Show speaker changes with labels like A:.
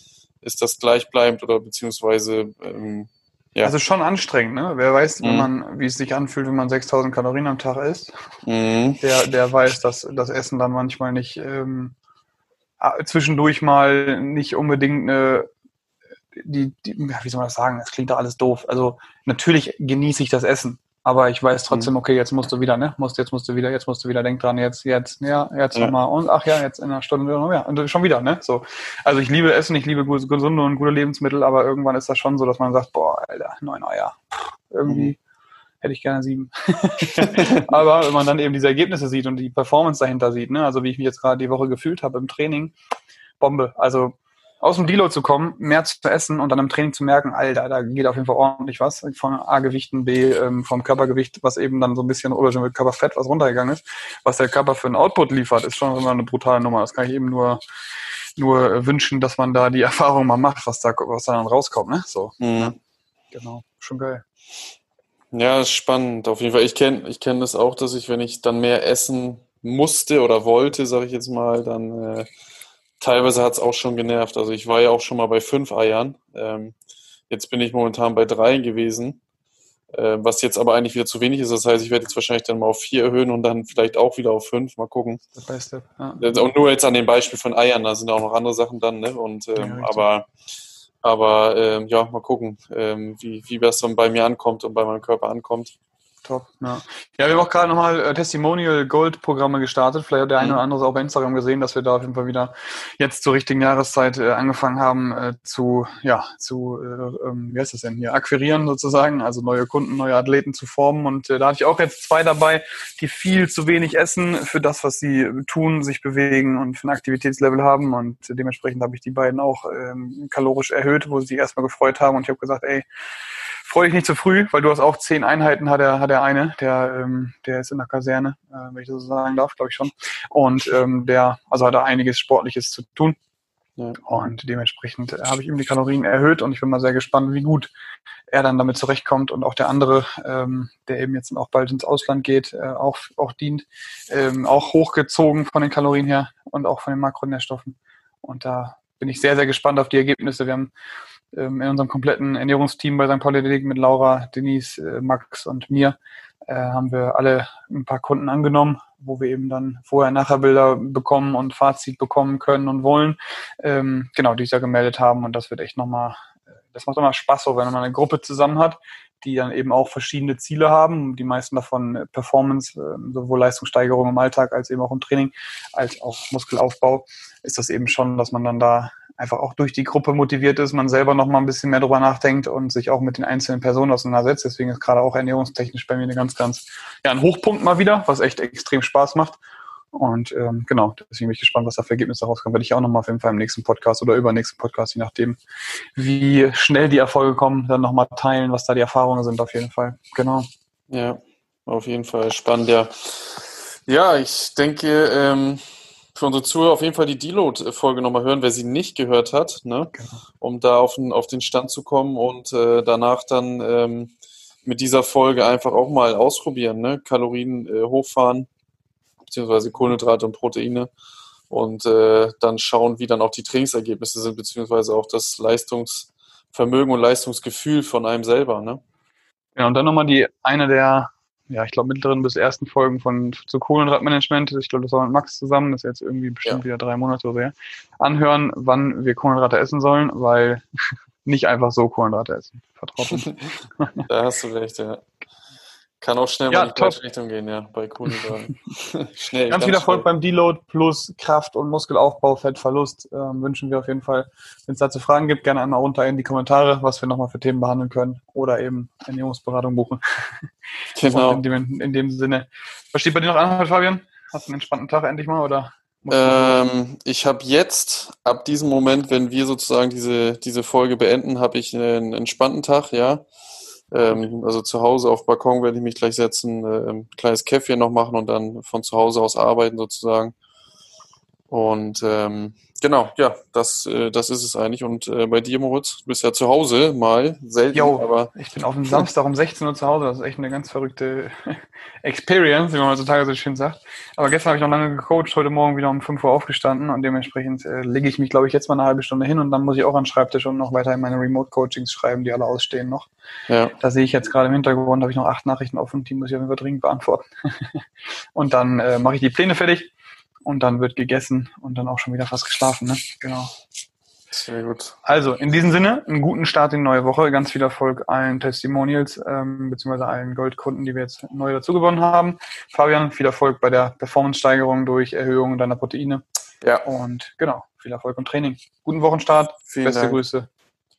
A: ist das gleichbleibend oder beziehungsweise ähm,
B: ja. Also schon anstrengend, ne? Wer weiß, mhm. wenn man, wie es sich anfühlt, wenn man 6000 Kalorien am Tag isst, mhm. der, der weiß, dass das Essen dann manchmal nicht ähm, zwischendurch mal nicht unbedingt eine die, die, wie soll man das sagen? Es klingt doch alles doof. Also natürlich genieße ich das Essen. Aber ich weiß trotzdem, mhm. okay, jetzt musst du wieder, ne? Musst, jetzt musst du wieder, jetzt musst du wieder, denk dran, jetzt, jetzt, ja, jetzt ja. nochmal und ach ja, jetzt in einer Stunde mehr. Und schon wieder, ne? So. Also ich liebe Essen, ich liebe gesunde und gute Lebensmittel, aber irgendwann ist das schon so, dass man sagt, boah, Alter, neun Eier. Irgendwie mhm. hätte ich gerne sieben. aber wenn man dann eben diese Ergebnisse sieht und die Performance dahinter sieht, ne? Also wie ich mich jetzt gerade die Woche gefühlt habe im Training, Bombe. Also aus dem Deload zu kommen, mehr zu essen und dann im Training zu merken, Alter, da geht auf jeden Fall ordentlich was von A-Gewichten, B ähm, vom Körpergewicht, was eben dann so ein bisschen oder schon mit Körperfett was runtergegangen ist, was der Körper für einen Output liefert, ist schon immer eine brutale Nummer. Das kann ich eben nur nur wünschen, dass man da die Erfahrung mal macht, was da was da dann rauskommt, ne? So. Mhm. Ja. Genau, schon geil.
A: Ja, ist spannend. Auf jeden Fall. Ich kenne ich kenn das auch, dass ich, wenn ich dann mehr essen musste oder wollte, sage ich jetzt mal, dann äh, teilweise hat es auch schon genervt. Also ich war ja auch schon mal bei fünf Eiern. Ähm, jetzt bin ich momentan bei drei gewesen, äh, was jetzt aber eigentlich wieder zu wenig ist. Das heißt, ich werde jetzt wahrscheinlich dann mal auf vier erhöhen und dann vielleicht auch wieder auf fünf. Mal gucken. By step. Ja. Und nur jetzt an dem Beispiel von Eiern, da sind auch noch andere Sachen dann. Ne? Und ähm, ja, aber aber ähm, ja, mal gucken, ähm, wie, wie das dann bei mir ankommt und bei meinem Körper ankommt.
B: Top, ja. Ja, wir haben auch gerade nochmal äh, Testimonial Gold Programme gestartet. Vielleicht hat der eine mhm. oder andere auch bei Instagram gesehen, dass wir da auf jeden Fall wieder jetzt zur richtigen Jahreszeit äh, angefangen haben äh, zu, ja, zu, äh, ähm, wie heißt das denn hier, akquirieren sozusagen, also neue Kunden, neue Athleten zu formen. Und äh, da hatte ich auch jetzt zwei dabei, die viel zu wenig essen für das, was sie tun, sich bewegen und für ein Aktivitätslevel haben. Und dementsprechend habe ich die beiden auch ähm, kalorisch erhöht, wo sie sich erstmal gefreut haben. Und ich habe gesagt, ey, freu dich nicht zu früh, weil du hast auch zehn Einheiten, hat er, hat er eine, der, ähm, der ist in der Kaserne, äh, wenn ich das so sagen darf, glaube ich schon. Und ähm, der, also hat er einiges Sportliches zu tun. Ja. Und dementsprechend habe ich ihm die Kalorien erhöht und ich bin mal sehr gespannt, wie gut er dann damit zurechtkommt und auch der andere, ähm, der eben jetzt auch bald ins Ausland geht, äh, auch, auch dient, ähm, auch hochgezogen von den Kalorien her und auch von den Makronährstoffen. Und da bin ich sehr, sehr gespannt auf die Ergebnisse. Wir haben ähm, in unserem kompletten Ernährungsteam bei St. Pauli Athletik mit Laura, Denise, äh, Max und mir äh, haben wir alle ein paar Kunden angenommen, wo wir eben dann Vorher-Nachher-Bilder bekommen und Fazit bekommen können und wollen. Ähm, genau, die sich da gemeldet haben und das wird echt nochmal, äh, das macht immer Spaß, so wenn man eine Gruppe zusammen hat, die dann eben auch verschiedene Ziele haben. Die meisten davon Performance, ähm, sowohl Leistungssteigerung im Alltag als eben auch im Training, als auch Muskelaufbau, ist das eben schon, dass man dann da einfach auch durch die Gruppe motiviert ist, man selber noch mal ein bisschen mehr drüber nachdenkt und sich auch mit den einzelnen Personen auseinandersetzt. Deswegen ist gerade auch ernährungstechnisch bei mir eine ganz, ganz, ja, ein Hochpunkt mal wieder, was echt extrem Spaß macht. Und ähm, genau, deswegen bin ich gespannt, was da für Ergebnisse rauskommen. Werde ich auch nochmal auf jeden Fall im nächsten Podcast oder übernächsten Podcast, je nachdem, wie schnell die Erfolge kommen, dann nochmal teilen, was da die Erfahrungen sind auf jeden Fall. Genau.
A: Ja, auf jeden Fall spannend, ja. Ja, ich denke, ähm, für unsere Zuhörer auf jeden Fall die Deload-Folge nochmal hören, wer sie nicht gehört hat, ne? Genau. um da auf den, auf den Stand zu kommen und äh, danach dann ähm, mit dieser Folge einfach auch mal ausprobieren, ne? Kalorien äh, hochfahren, beziehungsweise Kohlenhydrate und Proteine und äh, dann schauen, wie dann auch die Trainingsergebnisse sind, beziehungsweise auch das Leistungsvermögen und Leistungsgefühl von einem selber. Ne?
B: Ja, und dann nochmal die eine der ja, ich glaube, mittleren bis ersten Folgen von zu Kohlenhydratmanagement, ich glaube, das war mit Max zusammen, das ist jetzt irgendwie bestimmt ja. wieder drei Monate oder so, anhören, wann wir Kohlenhydrate essen sollen, weil nicht einfach so Kohlenhydrate essen. Vertraut
A: da hast du recht, ja. Kann auch schnell ja, mal in die falsche Richtung gehen, ja, bei Kohlenhydraten.
B: schnell. Ganz, ganz viel Erfolg beim Deload plus Kraft- und Muskelaufbau, Fettverlust äh, wünschen wir auf jeden Fall. Wenn es dazu Fragen gibt, gerne einmal unter in die Kommentare, was wir nochmal für Themen behandeln können oder eben Ernährungsberatung buchen. Genau. in, dem, in dem Sinne. Was steht bei dir noch an, Fabian? Hast du einen entspannten Tag endlich mal oder?
A: Ähm, ich habe jetzt, ab diesem Moment, wenn wir sozusagen diese, diese Folge beenden, habe ich einen entspannten Tag, ja. Ähm, also zu Hause auf Balkon werde ich mich gleich setzen, äh, ein kleines Käffchen noch machen und dann von zu Hause aus arbeiten sozusagen. Und ähm, genau, ja, das, äh, das ist es eigentlich. Und äh, bei dir, Moritz, du bist ja zu Hause mal, selten,
B: jo, aber... ich bin auf dem Samstag um 16 Uhr zu Hause. Das ist echt eine ganz verrückte Experience, wie man heutzutage so schön sagt. Aber gestern habe ich noch lange gecoacht, heute Morgen wieder um 5 Uhr aufgestanden und dementsprechend äh, lege ich mich, glaube ich, jetzt mal eine halbe Stunde hin und dann muss ich auch an den Schreibtisch und noch weiter in meine Remote-Coachings schreiben, die alle ausstehen noch. Ja. Da sehe ich jetzt gerade im Hintergrund, habe ich noch acht Nachrichten offen, die muss ich auf jeden Fall dringend beantworten. und dann äh, mache ich die Pläne fertig und dann wird gegessen und dann auch schon wieder fast geschlafen. Ne? Genau. Sehr gut. Also, in diesem Sinne, einen guten Start in die neue Woche. Ganz viel Erfolg allen Testimonials, ähm, beziehungsweise allen Goldkunden, die wir jetzt neu dazu gewonnen haben. Fabian, viel Erfolg bei der Performance-Steigerung durch Erhöhung deiner Proteine. Ja. Und genau, viel Erfolg im Training. Guten Wochenstart. Vielen beste Dank. Grüße.